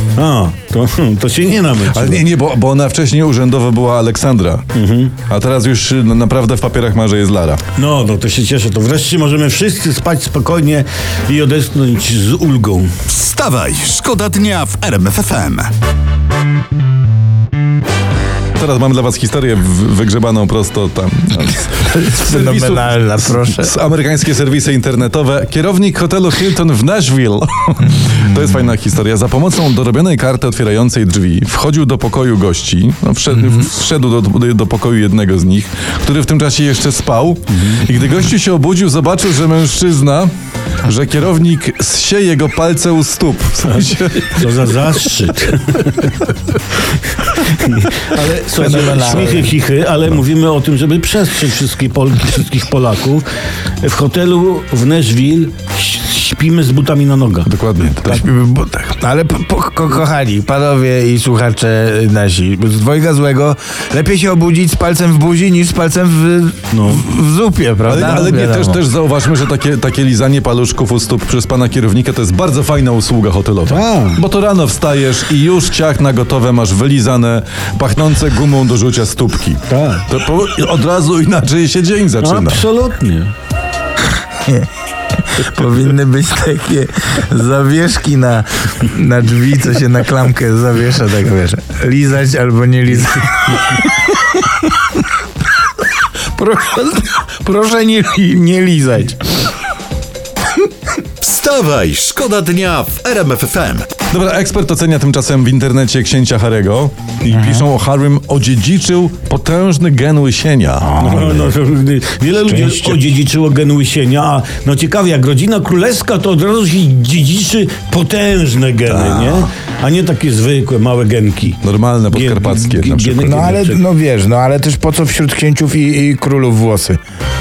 A, to, to się nie namyciło. Ale nie, nie, bo, bo ona wcześniej urzędowo była Aleksandra. A teraz już y, no, naprawdę w papierach ma, że jest Lara. No, no to się cieszę. To wreszcie możemy wszyscy spać spokojnie i odetchnąć z ulgą. Wstawaj, szkoda dnia w RMF FM. Teraz mam dla was historię w, wygrzebaną prosto tam. Fenomenalna, proszę. Z amerykańskie serwisy internetowe. Kierownik hotelu Hilton w Nashville. To jest fajna historia. Za pomocą dorobionej karty otwierającej drzwi wchodził do pokoju gości. No, wszedł wszedł do, do pokoju jednego z nich, który w tym czasie jeszcze spał. I gdy gościu się obudził, zobaczył, że mężczyzna, że kierownik zsie jego palce u stóp. W sensie, To za zaszczyt. ale słuchajcie, Fenomenalne. śmichy, chichy, ale No. mówimy o tym, żeby przestrzec wszystkie Polki, wszystkich Polaków. W hotelu w Nashville ś- śpimy z butami na nogach. dokładnie. Tak. W butach. Ale po, po, ko, kochani, panowie i słuchacze nasi, z dwojga złego lepiej się obudzić z palcem w buzi niż z palcem w, w, w zupie, Ale, prawda? ale nie, Wiadomo. też, też zauważmy, że takie, takie lizanie paluszków u stóp przez pana kierownika to jest bardzo fajna usługa hotelowa. Tak. Bo to rano wstajesz i już ciach na gotowe masz wylizane, pachnące gumą do rzucia stópki. Tak. To po, od razu inaczej się dzień zaczyna. Absolutnie. Powinny być takie zawieszki na, na drzwi, co się na klamkę zawiesza, tak wiesz. Lizać albo nie lizać. Proszę, proszę nie, li- nie lizać. Wstawaj, szkoda dnia w RMF FM. Dobra, ekspert ocenia tymczasem w internecie księcia Harego i Mhm. piszą o Harrym odziedziczył potężny gen łysienia. No, no, to wiele ludzi odziedziczyło gen łysienia, a no ciekawie, jak rodzina królewska, to od razu się dziedziczy potężne geny, nie? A nie takie zwykłe, małe genki. Normalne podkarpackie Gen- na gen- przykład. No ale no wiesz, no ale też po co wśród księciów i, i królów włosy?